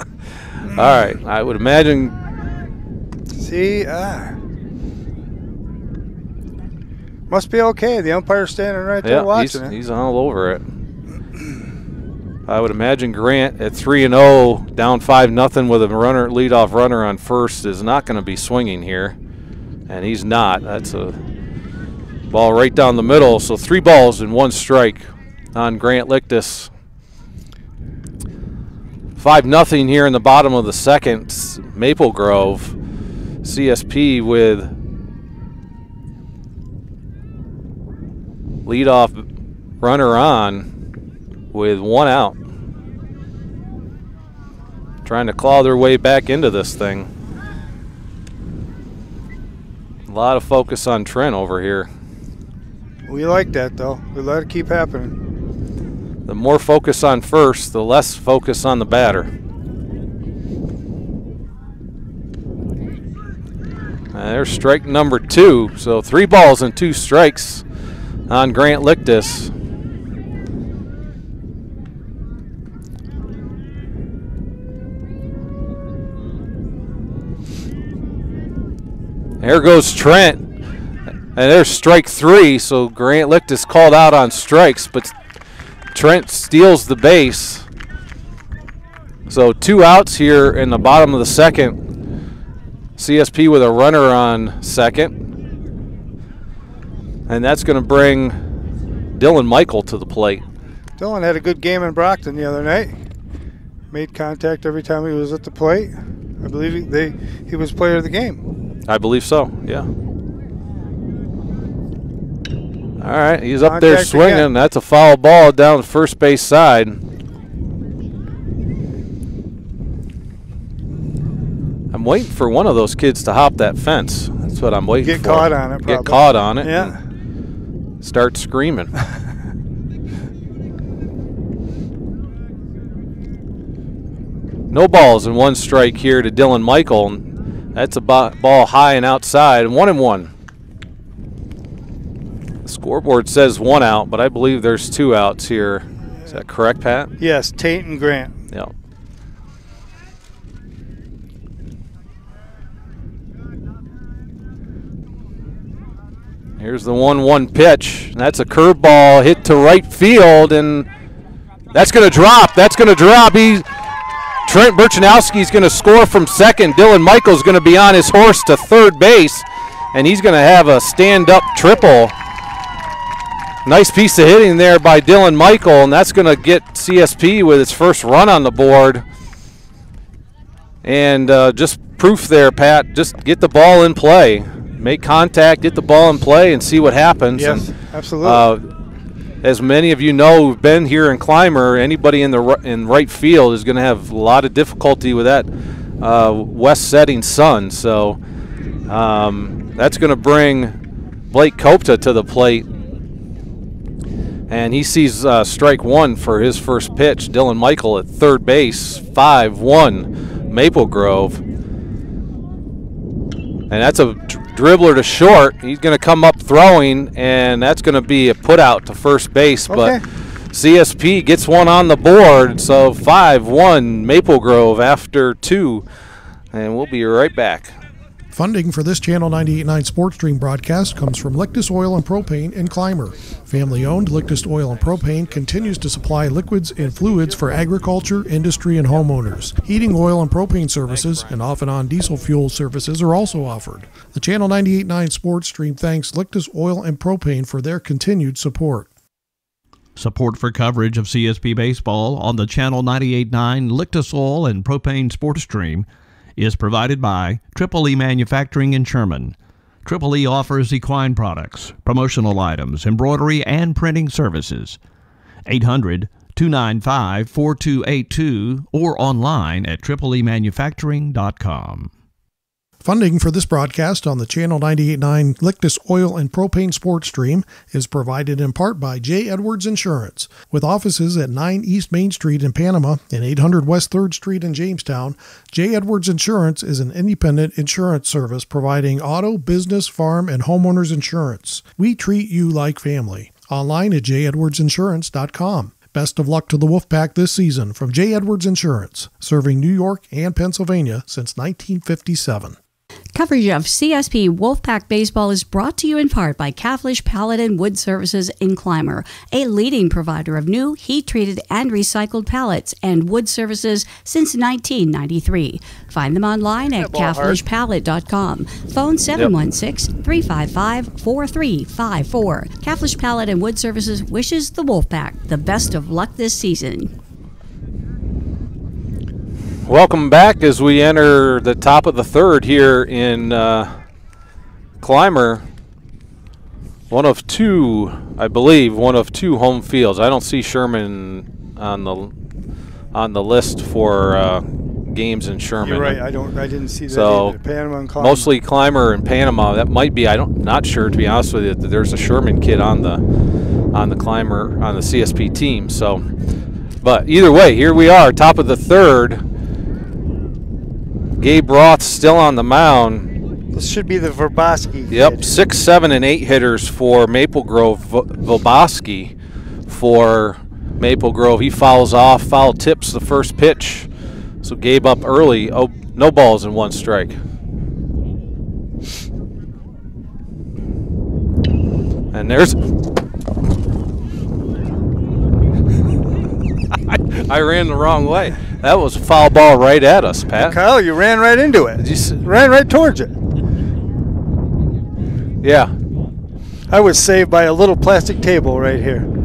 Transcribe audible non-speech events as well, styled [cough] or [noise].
All right, I would imagine. See, ah. Must be okay. The umpire's standing right there yeah, watching he's, it. He's all over it. I would imagine Grant at 3 and 0, down 5 nothing with a runner leadoff runner on first is not going to be swinging here. And he's not. That's a ball right down the middle. So three balls and one strike on Grant Lictus. 5 nothing here in the bottom of the second. Maple Grove CSP with leadoff runner on with one out. Trying to claw their way back into this thing. A lot of focus on Trent over here. We like that, though. We let it keep happening. The more focus on first, the less focus on the batter. And there's strike number two. So three balls and two strikes on Grant Lictus. There goes Trent. And there's strike three, so Grant Licht is called out on strikes, but Trent steals the base. So two outs here in the bottom of the second. CSP with a runner on second. And that's going to bring Dylan Michael to the plate. Dylan had a good game in Brockton the other night. Made contact every time he was at the plate. I believe he, they, he was player of the game. I believe so, yeah. All right, he's up there swinging. again. That's a foul ball down the first base side. I'm waiting for one of those kids to hop that fence. That's what I'm waiting Get for. Get caught on it, Get caught on it. Yeah. Start screaming. [laughs] no balls and one strike here to Dylan Michael. That's a ball high and outside, one and one. Scoreboard says one out, but I believe there's two outs here. Is that correct, Pat? Yes, Tate and Grant. Yep. Here's the 1 1 pitch. That's a curveball hit to right field, and that's going to drop. That's going to drop. He, Trent Burchanowski is going to score from second. Dylan Michael's going to be on his horse to third base, and he's going to have a stand up triple. Nice piece of hitting there by Dylan Michael, and that's going to get CSP with its first run on the board. And uh, just proof there, Pat. Just get the ball in play, make contact, get the ball in play, and see what happens. Yes, And, absolutely. uh, as many of you know who've been here in Clymer, anybody in the in right field is going to have a lot of difficulty with that uh, west setting sun. So um, that's going to bring Blake Copta to the plate. And he sees uh, strike one for his first pitch. Dylan Michael at third base, 5 1 Maple Grove. And that's a dribbler to short. He's going to come up throwing, and that's going to be a put out to first base. But CSP gets one on the board. So 5 1 Maple Grove after two. And we'll be right back. Funding for this Channel 989 Sports Stream broadcast comes from Lictus Oil and Propane in Clymer. Family owned Lictus Oil and Propane continues to supply liquids and fluids for agriculture, industry, and homeowners. Heating oil and propane services and off and on diesel fuel services are also offered. The Channel 989 Sports Stream thanks Lictus Oil and Propane for their continued support. Support for coverage of CSP baseball on the Channel 98.9 Lictus Oil and Propane Sports Stream is provided by Triple E Manufacturing in Sherman. Triple E offers equine products, promotional items, embroidery, and printing services. 800 295 4282 or online at tripleemanufacturing.com. Funding for this broadcast on the Channel 989 Lictus Oil and Propane Sports Stream is provided in part by J. Edwards Insurance. With offices at 9 East Main Street in Panama and 800 West 3rd Street in Jamestown, J. Edwards Insurance is an independent insurance service providing auto, business, farm, and homeowners insurance. We treat you like family. Online at jedwardsinsurance.com. Best of luck to the Wolfpack this season from J. Edwards Insurance, serving New York and Pennsylvania since 1957. Coverage of CSP Wolfpack Baseball is brought to you in part by Caflisch Pallet and Wood Services in Clymer, a leading provider of new heat treated and recycled pallets and wood services since 1993. Find them online at caflischpallet.com. Phone 716 355 4354. Caflisch Pallet and Wood Services wishes the Wolfpack the best of luck this season. Welcome back as we enter the top of the third here in uh, Clymer. One of two, I believe, one of two home fields. I don't see Sherman on the on the list for uh, games in Sherman. You're right. I don't. I didn't see that. So, either. Panama and Columbus. Mostly Clymer and Panama. That might be. I don't. Not sure to be honest with you. That there's a Sherman kid on the on the Clymer on the CSP team. So, but either way, here we are, top of the third. Gabe Roth still on the mound. This should be the Verboski. Yep, six, seven, and eight hitters for Maple Grove. Verboski for Maple Grove. He fouls off, foul tips the first pitch. So Gabe up early. Oh, no balls in one strike. And there's I ran the wrong way. That was a foul ball right at us, Pat. Kyle, you ran right into it. You s- ran right towards it. Yeah, I was saved by a little plastic table right here.